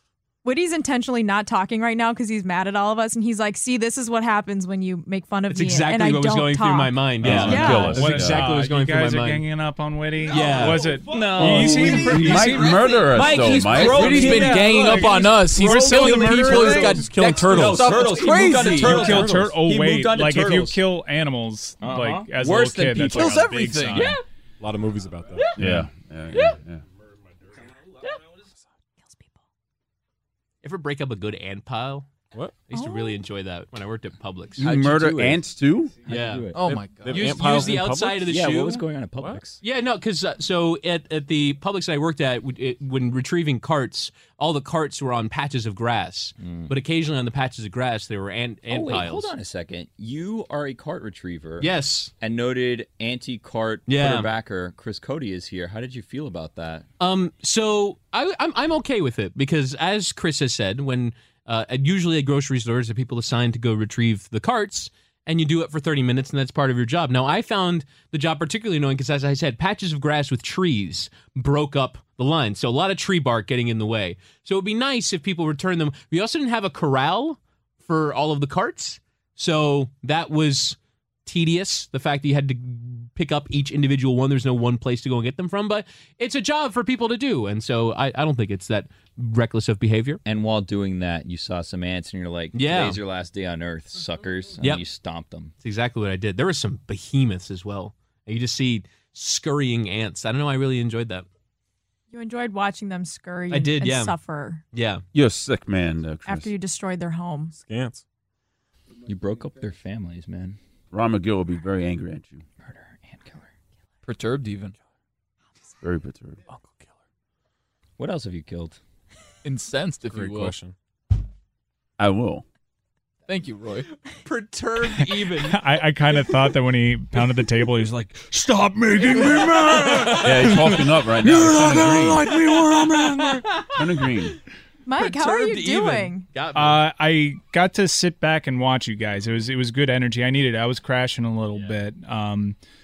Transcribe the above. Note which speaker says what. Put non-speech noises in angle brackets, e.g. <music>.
Speaker 1: Woody's intentionally not talking right now because he's mad at all of us, and he's like, "See, this is what happens when you make fun of
Speaker 2: That's
Speaker 1: me."
Speaker 2: exactly
Speaker 1: and I
Speaker 2: what was
Speaker 1: don't
Speaker 2: going through
Speaker 1: talk."
Speaker 2: my mind. Yeah,
Speaker 1: Oh, Yeah. kill us.
Speaker 2: that's exactly what was going
Speaker 3: Uh, you
Speaker 2: through my
Speaker 3: guys are
Speaker 2: mind.
Speaker 3: ganging up on Whitty.
Speaker 1: Oh,
Speaker 2: Yeah.
Speaker 3: was it?
Speaker 2: No.
Speaker 3: you seem
Speaker 2: Whitty-
Speaker 3: pretty. You
Speaker 2: Mike-
Speaker 3: seem
Speaker 2: murder us,
Speaker 3: Mike,
Speaker 2: though,
Speaker 3: he's
Speaker 2: Mike.
Speaker 3: pro-
Speaker 4: Whitty's been
Speaker 3: Yeah,
Speaker 4: ganging
Speaker 3: look,
Speaker 4: up on us. He's
Speaker 3: pro-kill
Speaker 4: killing
Speaker 3: the murder
Speaker 4: people. He's
Speaker 3: thing?
Speaker 4: got
Speaker 3: He's
Speaker 4: killing turtles.
Speaker 3: No,
Speaker 4: Stuff is
Speaker 3: He moved on to
Speaker 4: crazy.
Speaker 3: turtles.
Speaker 4: You kill
Speaker 3: Tur-
Speaker 4: tur- oh,
Speaker 3: he
Speaker 4: wait,
Speaker 3: Moved on to like if you turtles. kill animals, like as
Speaker 5: Worse
Speaker 3: a little
Speaker 5: than
Speaker 3: kid, that's
Speaker 5: people.
Speaker 3: like a
Speaker 5: Kills
Speaker 3: big
Speaker 5: everything.
Speaker 3: sign.
Speaker 5: Yeah. A lot of movies about that.
Speaker 6: Yeah.
Speaker 5: Yeah.
Speaker 6: yeah, yeah.
Speaker 2: You Ever break up a good ant pile? What? I used to really enjoy that when I worked at Publix.
Speaker 6: You murder ants too?
Speaker 2: Yeah.
Speaker 6: Oh
Speaker 2: They-
Speaker 6: my God.
Speaker 2: they have
Speaker 6: Use-
Speaker 2: ant
Speaker 6: use
Speaker 2: piles
Speaker 6: the
Speaker 2: in
Speaker 6: outside of the
Speaker 2: Publix?
Speaker 6: shoe?
Speaker 2: Yeah, what was going
Speaker 7: on at Publix?
Speaker 2: Yeah, no, because uh, so at, at the Publix I worked at, w- it, when retrieving carts, all the carts were on patches of grass, but occasionally on the patches of grass there were ant, ant
Speaker 7: oh, wait,
Speaker 2: piles.
Speaker 7: hold on a second. You are a cart retriever.
Speaker 2: Yes.
Speaker 7: And noted anti-cart
Speaker 2: Yeah.
Speaker 7: quarterbacker Chris Cody is here. How did you feel about that?
Speaker 2: Um, so I, I'm I'm okay with it because, as Chris has said, when uh, at usually at grocery stores, the people assigned to go retrieve the carts, and you do it for 30 minutes, and that's part of your job. Now, I found the job particularly annoying because, as I said, patches of grass with trees broke up the line, so a lot of tree bark getting in the way. So it'd be nice if people returned them. We also didn't have a corral for all of the carts, so that was tedious. The fact that you had to pick up each individual one, there's no one place to go and get them from, but it's a job for people to do. And so I, I don't think it's that reckless of behavior.
Speaker 7: And while doing that, you saw some ants and you're like,
Speaker 2: Yeah.
Speaker 7: today's your last day on Earth,
Speaker 1: Mm-hmm.
Speaker 7: suckers. And
Speaker 2: Yep.
Speaker 7: you stomped them.
Speaker 2: It's exactly what I did. There were some behemoths as well. And you just see scurrying ants. I don't know. I really enjoyed that.
Speaker 1: You enjoyed watching them scurry.
Speaker 2: I did,
Speaker 1: and
Speaker 2: yeah.
Speaker 1: Suffer
Speaker 2: Yeah.
Speaker 6: You're a sick man, though, Chris.
Speaker 1: after you destroyed their home.
Speaker 7: Ants. You broke up their families, man.
Speaker 6: Ron McGill will be very angry at you.
Speaker 4: Perturbed even.
Speaker 6: Very perturbed.
Speaker 7: What else have you killed?
Speaker 4: Incensed, if you will.
Speaker 6: I will.
Speaker 4: Thank you, Roy.
Speaker 2: <laughs> Perturbed even.
Speaker 3: <laughs> I, I kind of thought that when he pounded the table, he was like, "Stop making me <laughs> mad."
Speaker 6: Yeah, he's hulking up right now.
Speaker 3: You're not
Speaker 6: He's turning
Speaker 3: gonna like
Speaker 6: green.
Speaker 3: me when I'm angry.
Speaker 6: Turning green.
Speaker 1: <laughs> Mike, how are you
Speaker 2: Perturbed even.
Speaker 1: doing?
Speaker 2: Got
Speaker 3: Uh, I got to sit back and watch you guys. It was it was good energy. I needed. it. I was crashing a little bit. Um,